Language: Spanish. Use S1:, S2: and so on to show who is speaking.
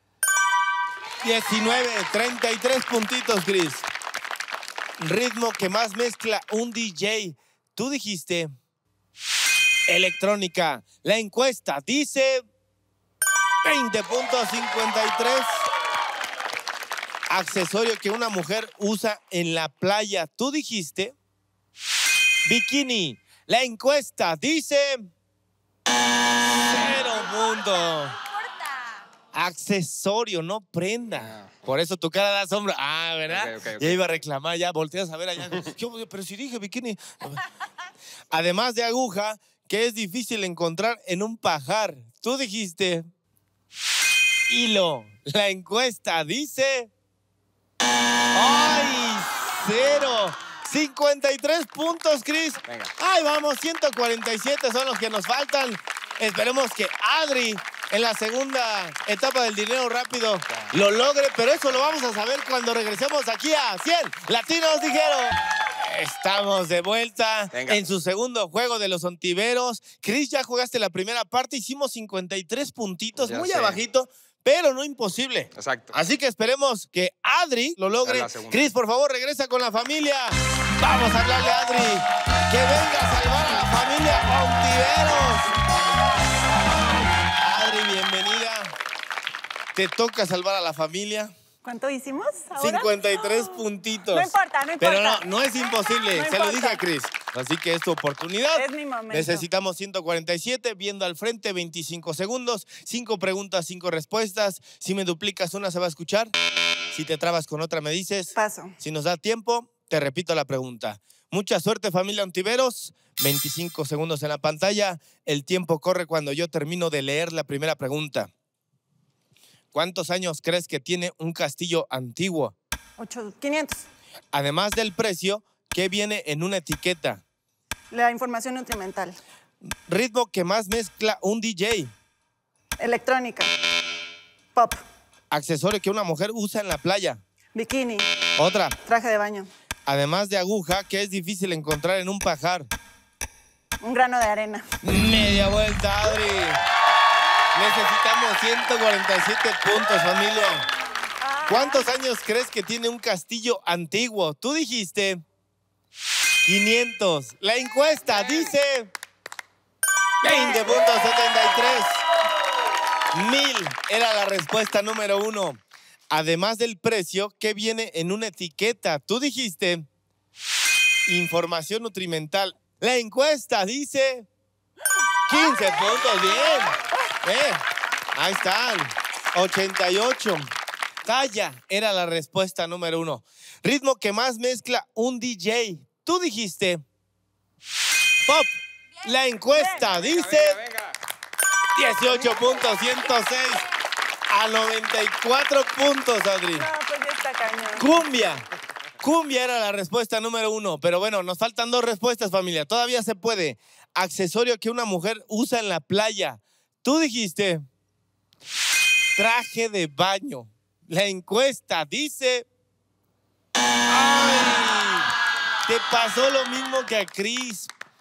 S1: 19, 33 puntitos, Chris. Ritmo que más mezcla un DJ. Tú dijiste electrónica. La encuesta dice 20.53. Accesorio que una mujer usa en la playa. Tú dijiste bikini. La encuesta dice cero punto. Accesorio, no prenda. Por eso tu cara da sombra. Ah, ¿verdad?
S2: Ok, ok, ok.
S1: Ya iba a reclamar, ya volteas a ver allá. Yo, pero si dije bikini. Además de aguja, que es difícil encontrar en un pajar. Tú dijiste hilo. La encuesta dice. ¡Ay! Cero. 53 puntos, Chris.
S2: Venga.
S1: Ay, vamos, 147 son los que nos faltan. Esperemos que Adri en la segunda etapa del dinero rápido lo logre, pero eso lo vamos a saber cuando regresemos aquí a 100 Latinos Dijeron. Estamos de vuelta
S2: Venga.
S1: en su segundo juego de los ontiveros. Chris, ya jugaste la primera parte, hicimos 53 puntitos,
S2: Ya
S1: muy
S2: sé.
S1: abajito, pero no imposible.
S2: Exacto.
S1: Así que esperemos que Adri lo logre. Cris, por favor, regresa con la familia. Vamos a hablarle a Adri. Que venga a salvar a la familia Ontiveros. Adri, bienvenida. Te toca salvar a la familia.
S3: ¿Cuánto hicimos ahora?
S1: 53 puntitos.
S3: No importa, no
S1: Pero
S3: importa.
S1: no, no es imposible.
S3: No
S1: Se lo dije a Cris. Así que es tu oportunidad.
S3: Es mi momento.
S1: Necesitamos 147, viendo al frente 25 segundos, 5 preguntas, 5 respuestas. Si me duplicas una se va a escuchar. Si te trabas con otra me dices.
S3: Paso.
S1: Si nos da tiempo, te repito la pregunta. Mucha suerte familia Ontiveros. 25 segundos en la pantalla. El tiempo corre cuando yo termino de leer la primera pregunta. ¿Cuántos años crees que tiene un castillo antiguo?
S3: Ocho, 500.
S1: Además del precio, ¿qué viene en una etiqueta?
S3: La información nutrimental.
S1: Ritmo que más mezcla un DJ.
S3: Electrónica. Pop.
S1: Accesorio que una mujer usa en la playa.
S3: Bikini.
S1: Otra.
S3: Traje de baño.
S1: Además de aguja, que es difícil encontrar en un pajar.
S3: Un grano de arena.
S1: Media vuelta, Adri. Necesitamos 147 puntos, familia. ¿Cuántos años crees que tiene un castillo antiguo? Tú dijiste 500. La encuesta dice 20.73. Mil era la respuesta número uno. Además del precio, ¿qué viene en una etiqueta? Tú dijiste información nutrimental. La encuesta dice 15 puntos, bien. Eh, ahí están. 88. Talla era la respuesta número uno. Ritmo que más mezcla un DJ. Tú dijiste pop. La encuesta dice
S2: Venga, venga.
S1: 18.106 a 94 puntos, Adri.
S3: No, pues ya está cañón.
S1: Cumbia. Cumbia era la respuesta número uno. Pero bueno, nos faltan dos respuestas, familia. Todavía se puede. Accesorio que una mujer usa en la playa. Tú dijiste traje de baño. La encuesta dice. ¡Ay! Te pasó lo mismo que a Chris.